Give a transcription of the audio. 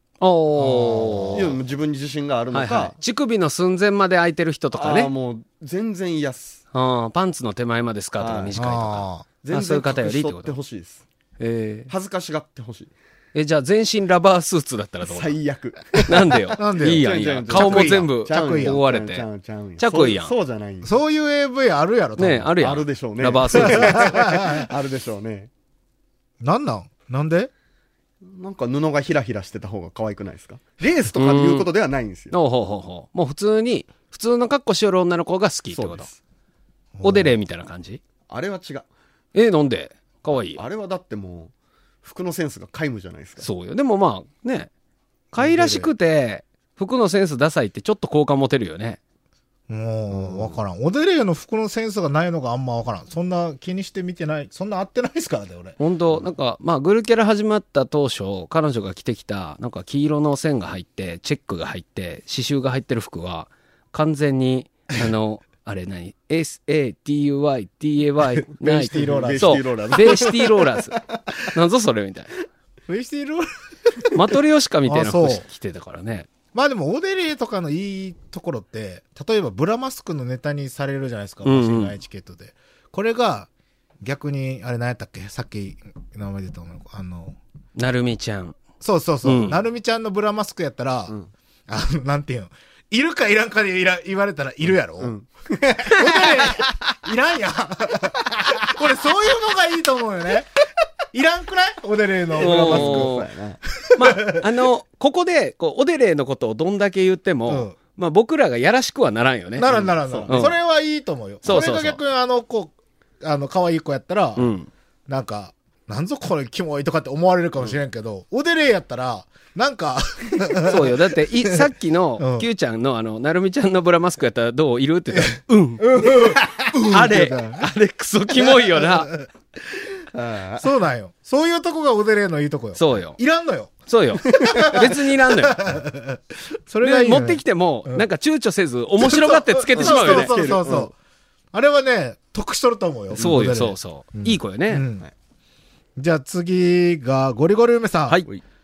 おいーやもう自分に自信があるのはいか、はい。乳首の寸前まで空いてる人とかあーね。もう全然嫌っすあーパンツの手前までスカートが短いとか。あ全あそうい然う方よ隠りっしてとこってとほしいですえー恥ずかしがってほしいえ、じゃあ全身ラバースーツだったらどう最悪なんでよ。なんでよいいやん、いいやん。顔も全部ちゃうやん覆われてち。ゃうちゃうやん着衣やんそうそうじゃないんーそういう AV あるやろ、多分ねえあるやん。あるでしょうねラバースーツ。あるでしょうねなんなんなんでなんか布がひらひらしてた方が可愛くないですかレースとかでいうことではないん ですよ。ほうほうほうほう。もう普通に、普通の格好しよる女の子が好きってそこうでと。す。おでれみたいな感じあれは違う。え、なんでかわいいよ。あれはだってもう、服のセンスが皆無じゃないですか。そうよ。でもまあ、ね。可愛らしくて、服のセンスダサいってちょっと好感持てるよね。もう、わからん。オデレイの服のセンスがないのがあんまわからん。そんな気にして見てない。そんな合ってないですからね、俺。本当なんかまあグルキャラ始まった当初彼女が着てきたなんか黄色の線が入ってチェックが入って刺繍が入ってる服は完全にあのあれ何 ?SADUYDAY ベイシティローラーズそうベイシティローラーズなんぞそれみたいフェイシティロールなマトリオシカみたいなあ服そう着てたからね まあでも、オデレイとかのいいところって、例えばブラマスクのネタにされるじゃないですか、うんうんマシンガンエチケットで。これが、逆に、あれ何やったっけさっき名前出たのあの、なるみちゃんそうそうそう、うんなるみちゃんのブラマスクやったら、んあの、なんていうの、いるかいらんかでいら言われたらいるやろ、うんいらんやん。俺そういうのがいいと思うよね。いらんくらいオデレイのブラマスク。おーそうやなまあ、あの、ここで、こう、オデレイのことをどんだけ言っても、うんまあ僕らがやらしくはならんよね。ならんならんならんそううんそれはいいと思うよ。そうそうそうれが逆にあの子、あの、可愛い子やったら、うん。なんか、なんぞこれキモいとかって思われるかもしれんけど、オデレイやったら、なんか、そうよ。だって、 い、さっきうのん、キューちゃんの、あの、なるみちゃんのブラマスクやったらどういるって言ったら、うん。あれ、あれクソキモい よな。あそうなんよ。そういうとこがオデレイのいいとこよ。そうよ。いらんのよ。そうよ。別にいらんのよ。 それがいでいの持よってきても、うんなんか躊躇せず、面白がってつけてしまうよね。そうそうそうそうそう、あれはね、得しとると思うよ。そうよ、オデレイそうそう。いい子よね。うんじゃあ次が、ゴリゴリ梅さん。はい。